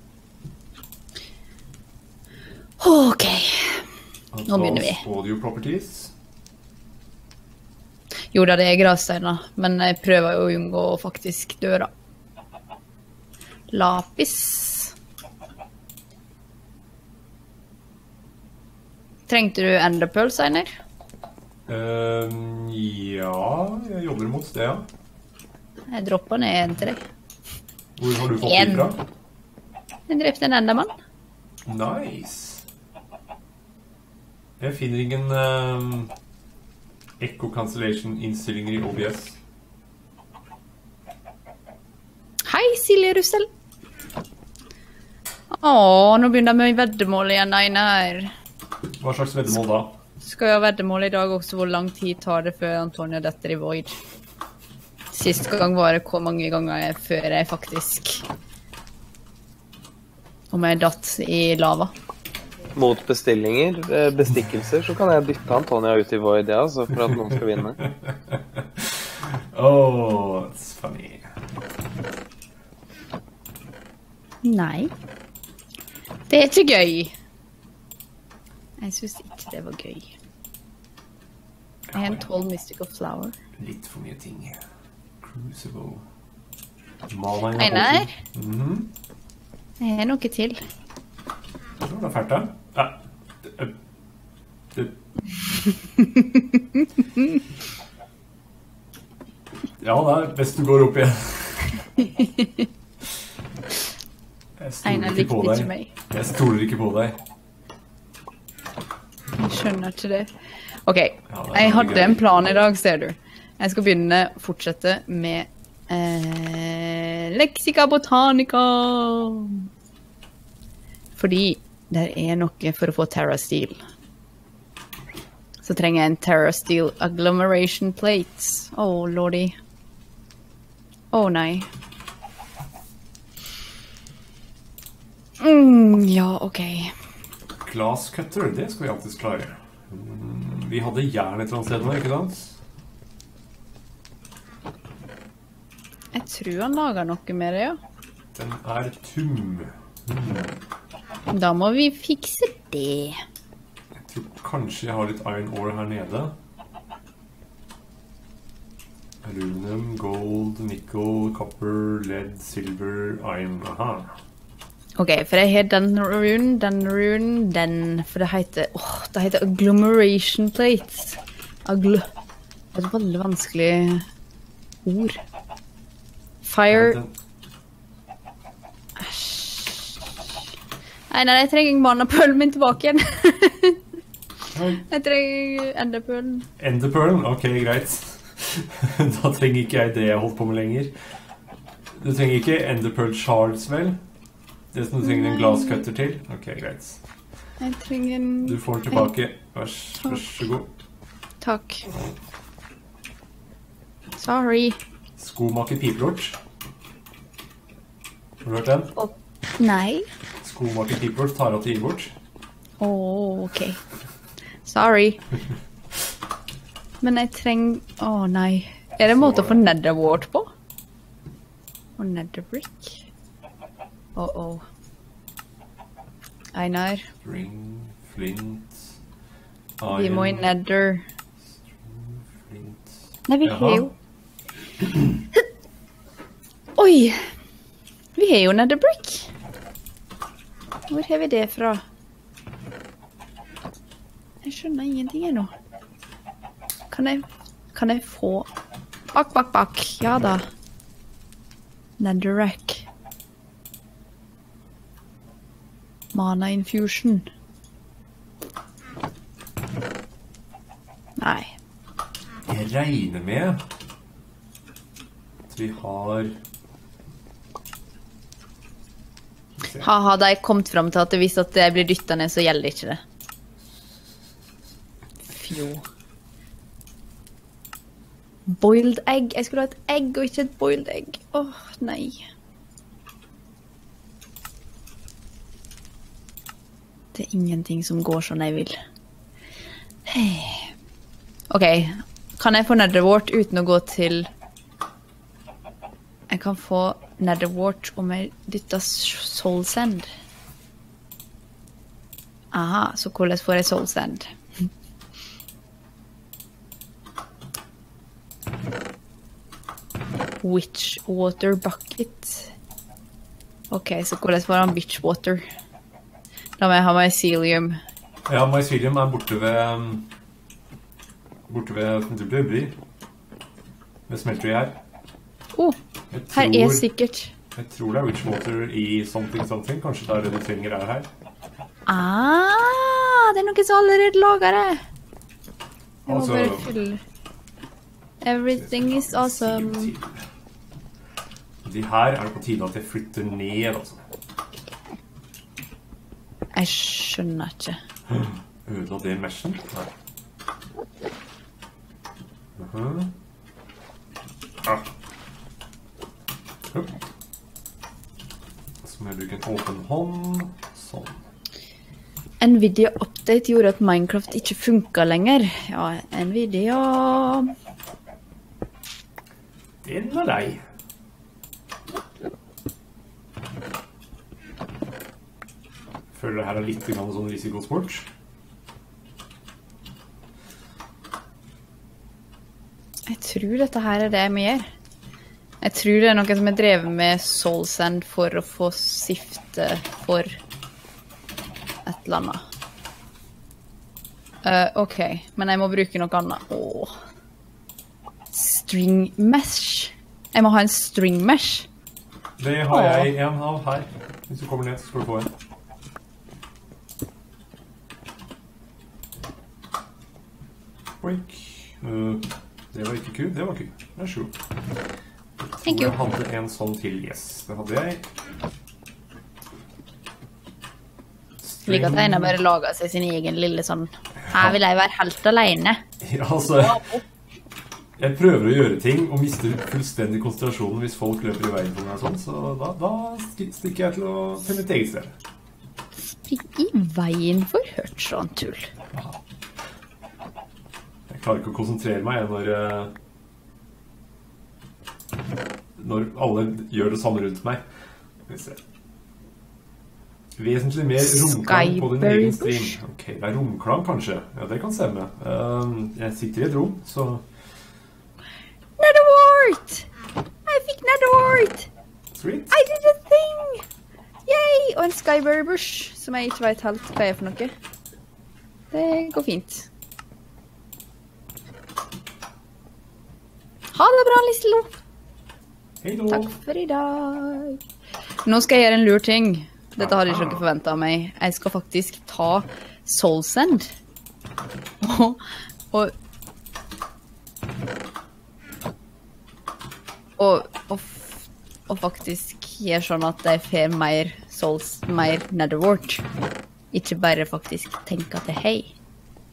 OK. Nå begynner vi. Audio Properties. Jo da, det er gravsteiner, men jeg prøver jo å unngå faktisk døra. Lapis. Trengte du enderpearl, Seiner? Uh, ja, jeg jobber mot det, ja. Jeg droppa ned en til deg. Hvor har du fått En. det fra? Jeg drepte en endermann. Nice. Jeg finner ingen um, Echo Cancellation-innstillinger i OBS. Hei, Silje Russell. Å, nå begynner vi med veddemål igjen, Einar. Hva slags veddemål da? Skal vi ha veddemål i dag også? Hvor lang tid tar det før Antonia detter i void? Sist gang var det hvor mange ganger jeg, før jeg faktisk Om jeg datt i lava. Mot bestillinger, eh, bestikkelser, så kan jeg dytte Antonia ut i Void, ja, altså, for at noen skal vinne. Oh, it's funny. Nei. Det er ikke gøy. Jeg syns ikke det var gøy. Jeg har en tolv Mystical Flower. Litt for mye ting. Crucible. Einar? poten. Mhm. Jeg har noe til. Det var da fælt, da. Ja. Det, det. Ja, det er best du går opp igjen. Jeg stoler ikke på deg. Jeg stoler ikke på deg. Jeg skjønner ikke det. OK. Jeg hadde en plan i dag, ser du. Jeg skal begynne fortsette med eh, leksika botanica. Fordi det er noe for å få Terra Steel. Så trenger jeg en Terra Steel agglomeration Plate. Å, oh, lordy. Å nei. Mm, ja, OK. Glasscutter, det skal vi alltids klare. Mm, Vi hadde jern et eller annet sted nå, ikke sant? Jeg tror han lager noe med det, ja. Den er tum. Da må vi fikse det. Jeg tror kanskje jeg har litt iron ore her nede. Aluminium, gold, nickel, copper, lead, silver, iron. Aha. Ok, for jeg har den runen, den runen, den For det heter åh, det heter agglomeration plates. Agl... Det er et veldig vanskelig ord. Fire Æsj. Nei, nei, jeg trenger manapølen min tilbake igjen. Jeg trenger enderpølen. Enderpølen? Ok, greit. da trenger ikke jeg det jeg holdt på med lenger. Du trenger ikke Enderpearl Charles, vel? Det som du trenger en glasscutter til? Ok, greit. Jeg trenger en Du får den tilbake. Vær, vær så god. Takk. Sorry. Skomaker pipelort. Har du hørt den? Nei. Skomaker pipelort tar av til bort. Å, OK. Sorry. Men jeg trenger Å nei. Er det en måte å få netherwart på? Og netherbrick? Å. Einar, String, flint, vi må i iron, nether. flint Nei, vi har jo Oi! Vi har jo netherbrick. Hvor har vi det fra? Jeg skjønner ingenting ennå. Kan jeg Kan jeg få Bak, bak, bak. Ja da. Netherrack. Mana infusion. Nei. Jeg regner med at vi har. Ha-ha, de kommet fram til at hvis at jeg blir dytta ned, så gjelder ikke det. Fjo. Boiled egg. Jeg skulle ha et egg og ikke et boiled egg. Åh, nei. Det er ingenting som går sånn jeg vil. Hey. OK. Kan jeg få netherwart uten å gå til Jeg kan få netherwart om jeg dytter Soulsend. Aha, så hvordan får jeg soul sand? Witch water bucket. OK, så hvordan får han bitch water? meg ha mycelium. Ja, mycelium er borte ved um, Borte ved Dubli. Ved i her. Oh, her er sikkert jeg tror det er Witchwater i something something. Kanskje det er det du trenger er her. Ah, det er noe som allerede lager det. Jeg må bare fylle Everything is awesome. De her er det på tide at jeg flytter ned, altså. Jeg skjønner ikke. Ødela det meshen? Nei. Mhm. ah. Så må jeg bruke en åpen hånd. Sånn. Nvidia Update gjorde at Minecraft ikke funka lenger. Ja, Nvidia Den var lei. Føler det her er litt sånn risikosport. Jeg tror dette her er det vi gjør. Jeg tror det er noe som er drevet med soulsand for å få sifte for et eller annet. Uh, OK, men jeg må bruke noe annet. Åh. String mesh. Jeg må ha en string mesh. Det har jeg en av her. Hvis du kommer ned, så skal du få en. Oink. Uh, det var ikke ku, det var ku. Vær så god. Thank Jeg hadde en sånn til, yes. Det hadde jeg. Slik at en bare lager seg sin egen lille sånn Her vil jeg være helt alene. Ja, altså Jeg prøver å gjøre ting og mister fullstendig konsentrasjonen hvis folk løper i veien for meg og sånn, så da, da stikker jeg til, å, til mitt eget sted. Stikk i veien for hørt sånn tull. Klarer ikke å konsentrere meg når eh, Når alle gjør det samme rundt meg. Vesentlig mer romklang på din egen stream. Ok, det er romklang, kanskje. Ja, det kan stemme. Eh, jeg sitter i et rom, så Netherwort! Jeg fikk Netherwort! sweet. I did a thing! Yay! Og en Skyberry bush, som jeg ikke vet helt hva er for noe. Det går fint. Ha det bra, Lislo. Takk for i dag. Nå skal jeg gjøre en lur ting. Dette hadde ikke dere forventa av meg. Jeg skal faktisk ta Soulsend. Og, og og, og, og faktisk gjøre sånn at de får mer souls, mer netherwort. Ikke bare faktisk tenke at det er hei.